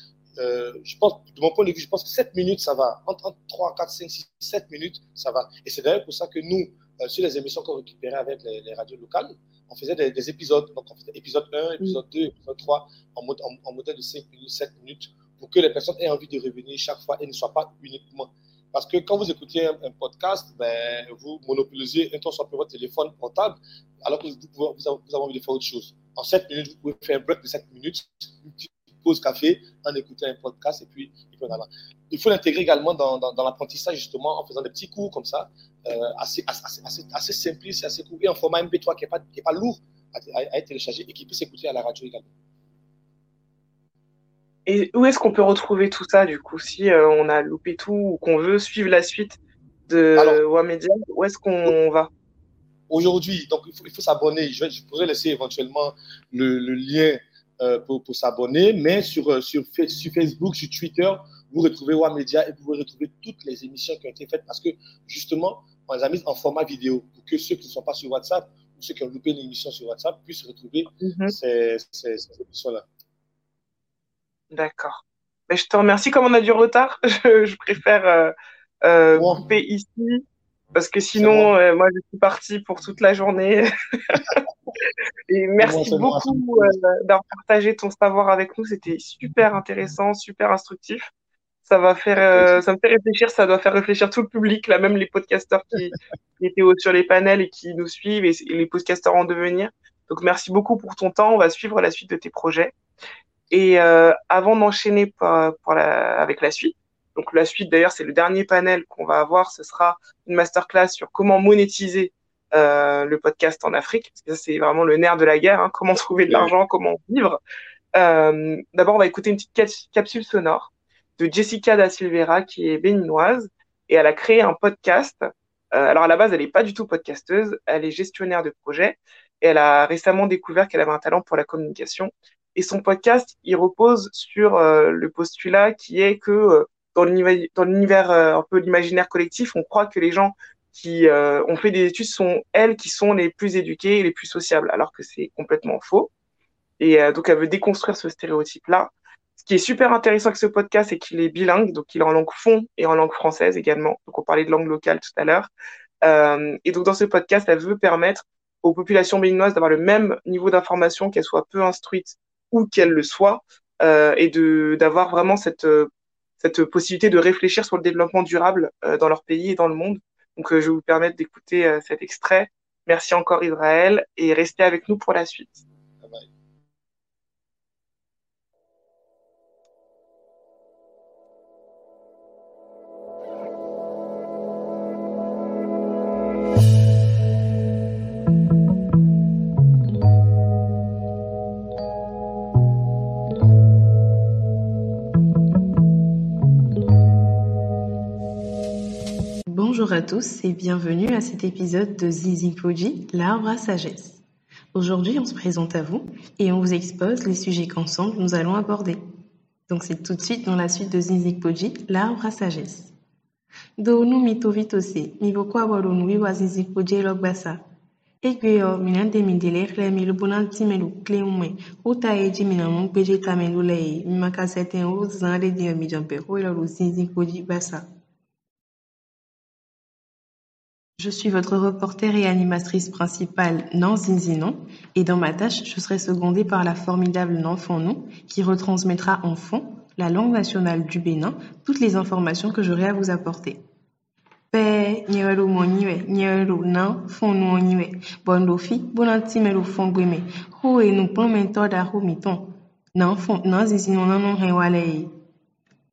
Euh, je pense, de mon point de vue, je pense que 7 minutes, ça va. Entre, 3, 4, 5, 6, 7 minminutes, ça va. Et c'est d'ailleurs pour ça que nous, euh, sur les émissions qu'on récupérait avec les, radios locales, on faisait des, épisodes. Donc, on faisait épisode 1, épisode 2, épisode 3, en, mode, en, modèle de 5 minutes, 7 minutes, pour que les personnes aient envie de revenir chaque fois et ne soient pas uniquement parce que quand vous écoutez un, podcast, ben, vous monopolisez un temps sur votre téléphone portable, alors que vous, vous, avez envie de faire autre chose. En 7 minutes, vous pouvez faire un break de 7 minutes, une petite pause café, en écoutant un podcast, et puis, et puis voilà. Il faut l'intégrer également dans, dans, l'apprentissage, justement, en faisant des petits cours comme ça, euh, assez, assez, assez, assez simplistes, assez courts, et en format MP3 qui n'est pas, pas lourd à, à, être téléchargé et qui peut s'écouter à la radio également. Et où est-ce qu'on peut retrouver tout ça, du coup, si euh, on a loupé tout ou qu'on veut suivre la suite de Wamedia, où est-ce qu'on va? Aujourd'hui, donc il faut, s'abonner. Je, je, pourrais laisser éventuellement le, lien euh, pour, s'abonner, mais sur, euh, sur, sur, Facebook, sur Twitter, vous retrouvez Wamedia et vous pouvez retrouver toutes les émissions qui ont été faites parce que justement, on les a mises en format vidéo pour que ceux qui ne sont pas sur WhatsApp ou ceux qui ont loupé une émission sur WhatsApp puissent retrouver ces, ces émissions-là. D'accord. Mais je te remercie. Comme on a du retard, je, préfère euh, euh, couper ici parce que sinon, euh, moi, je suis partie pour toute la journée. Et merci beaucoup d'avoir partagé ton savoir avec nous. C'était super intéressant, super instructif. Ça va faire, ça me fait réfléchir. Ça doit faire réfléchir tout le public, là, même les podcasteurs qui, étaient sur les panels et qui nous suivent et les podcasteurs en devenir. Donc, merci beaucoup pour ton temps. On va suivre la suite de tes projets. Et euh, avant d'enchaîner pour, la, avec la suite, donc la suite d'ailleurs c'est le dernier panel qu'on va avoir, ce sera une masterclass sur comment monétiser euh, le podcast en Afrique, parce que c'est vraiment le nerf de la guerre, hein, comment trouver de l'argent, comment vivre. Euh, D'abord on va écouter une petite capsule sonore de Jessica da Silveira qui est béninoise et elle a créé un podcast. Euh, alors à la base elle n'est pas du tout podcasteuse, elle est gestionnaire de projet et elle a récemment découvert qu'elle avait un talent pour la communication et son podcast, il repose sur euh, le postulat qui est que euh, dans l'univers euh, un peu l'imaginaire collectif, on croit que les gens qui ont fait des études sont elles qui sont les plus éduquées et les plus sociables, alors que c'est complètement faux. Et donc elle veut déconstruire ce stéréotype-là. Ce qui est super intéressant avec ce podcast, c'est qu'il est bilingue, donc il est en langue fond et en langue française également. Donc on parlait de langue locale tout à l'heure. Et donc dans ce podcast, elle veut permettre aux populations béninoises d'avoir le même niveau d'information, qu'elles soient peu instruites ou qu'elles le soient, euh, et de d'avoir vraiment cette cette possibilité de réfléchir sur le développement durable euh, dans leur pays et dans le monde. Donc, euh, je vais vous permettre d'écouter euh, cet extrait. Merci encore Israël et restez avec nous pour la suite. Bonjour à tous et bienvenue à cet épisode de Zizi Poji, l'arbre à sagesse. Aujourd'hui, on se présente à vous et on vous expose les sujets qu'ensemble nous allons aborder. Donc c'est tout de suite dans la suite de Zizi Poji, l'arbre à sagesse. Do nu mi tovi tose, mi boko aboro nu wiwa Zizi Poji logbasa. Egbe yo, minan de mi dele kle mi lo bonan ti me lo kle mwe. Uta eji minan mon peje ta me lo le, mi maka seten o zan de di mi jampe, ho ilo lo Zizi Poji basa. Je suis votre reporter et animatrice principale Nan Zinzinon. Et dans ma tâche, je serai secondée par la formidable Nan qui retransmettra en fond la langue nationale du Bénin toutes les informations que j'aurai à vous apporter. Pe nyero monyiwe nyero nan fonu onyiwe bondofi bonanti melo fongweme ho miton. Nan fon nan zinzinon nan